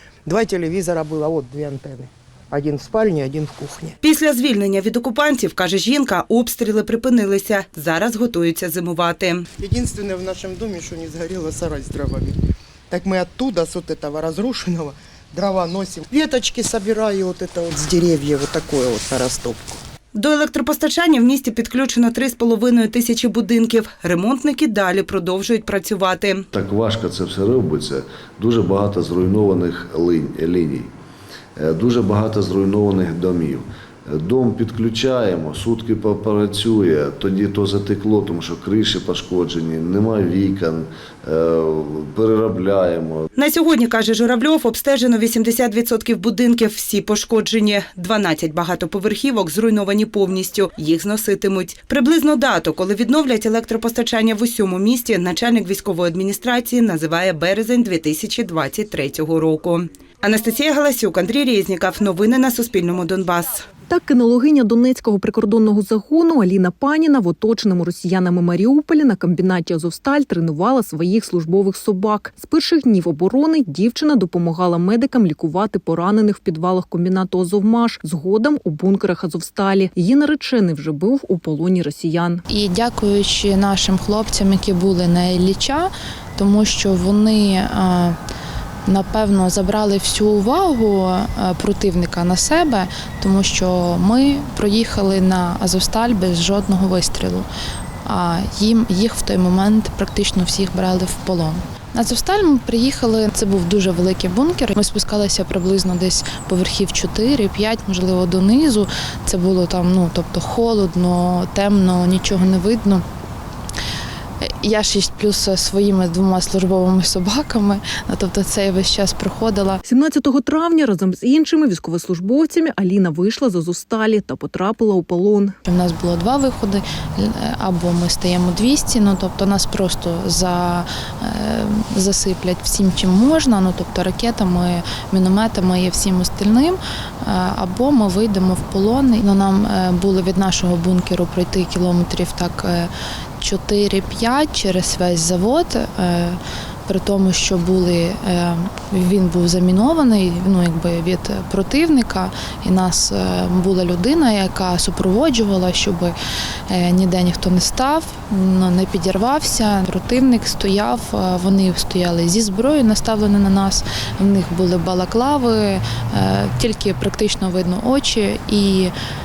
Два телевізора було, от дві антени один в спальні, один в кухні. Після звільнення від окупантів, каже жінка, обстріли припинилися. Зараз готуються зимувати. Єдине в нашому домі, що не згоріла, сарай з дровами. Так ми оттуда, з от этого розрушеного, дрова носимо. Веточки збираю от это вот з дерев'я вот такое вот на. До електропостачання в місті підключено 3,5 тисячі будинків. Ремонтники далі продовжують працювати. Так важко це все робиться. Дуже багато зруйнованих ліній дуже багато зруйнованих домів. Е, Дом підключаємо, сутки попрацює, тоді то затекло, тому що криші пошкоджені, немає вікон, е, переробляємо. На сьогодні, каже Журавльов, обстежено 80% будинків, всі пошкоджені. 12 багатоповерхівок зруйновані повністю. Їх зноситимуть. Приблизно дату, коли відновлять електропостачання в усьому місті, начальник військової адміністрації називає березень 2023 року. Анастасія Галасюк, Андрій Рєзніков. Новини на Суспільному. Донбас. Так кінологиня Донецького прикордонного загону Аліна Паніна в оточеному росіянами Маріуполі на комбінаті Азовсталь тренувала своїх службових собак. З перших днів оборони дівчина допомагала медикам лікувати поранених в підвалах комбінату Азовмаш. Згодом у бункерах Азовсталі. Її наречений вже був у полоні росіян. І дякуючи нашим хлопцям, які були на Ілліча, тому що вони напевно забрали всю увагу е, противника на себе, тому що ми проїхали на Азовсталь без жодного вистрілу. А їм їх в той момент практично всіх брали в полон. На Азовсталь ми приїхали. Це був дуже великий бункер. Ми спускалися приблизно десь поверхів 4-5, можливо, донизу. Це було там, ну тобто холодно, темно, нічого не видно. Я 6 плюс своїми двома службовими собаками. Ну, Тобто це я весь час проходила. 17 травня разом з іншими військовослужбовцями Аліна вийшла з Азовсталі та потрапила у полон. У нас було два виходи: або ми стаємо 200, ну тобто нас просто за, е, засиплять всім, чим можна, ну тобто ракетами, мінометами і всім остальним, е, або ми вийдемо в полон. Ну, нам е, було від нашого бункеру пройти кілометрів так 4-5 через весь завод. е, При тому, що були е, він був замінований, ну якби від противника, і нас е, була людина, яка супроводжувала, щоб ніде ніхто не став, ну, не підірвався. Противник стояв, вони стояли зі зброєю, наставленою на нас. В них були балаклави, тільки практично видно очі, і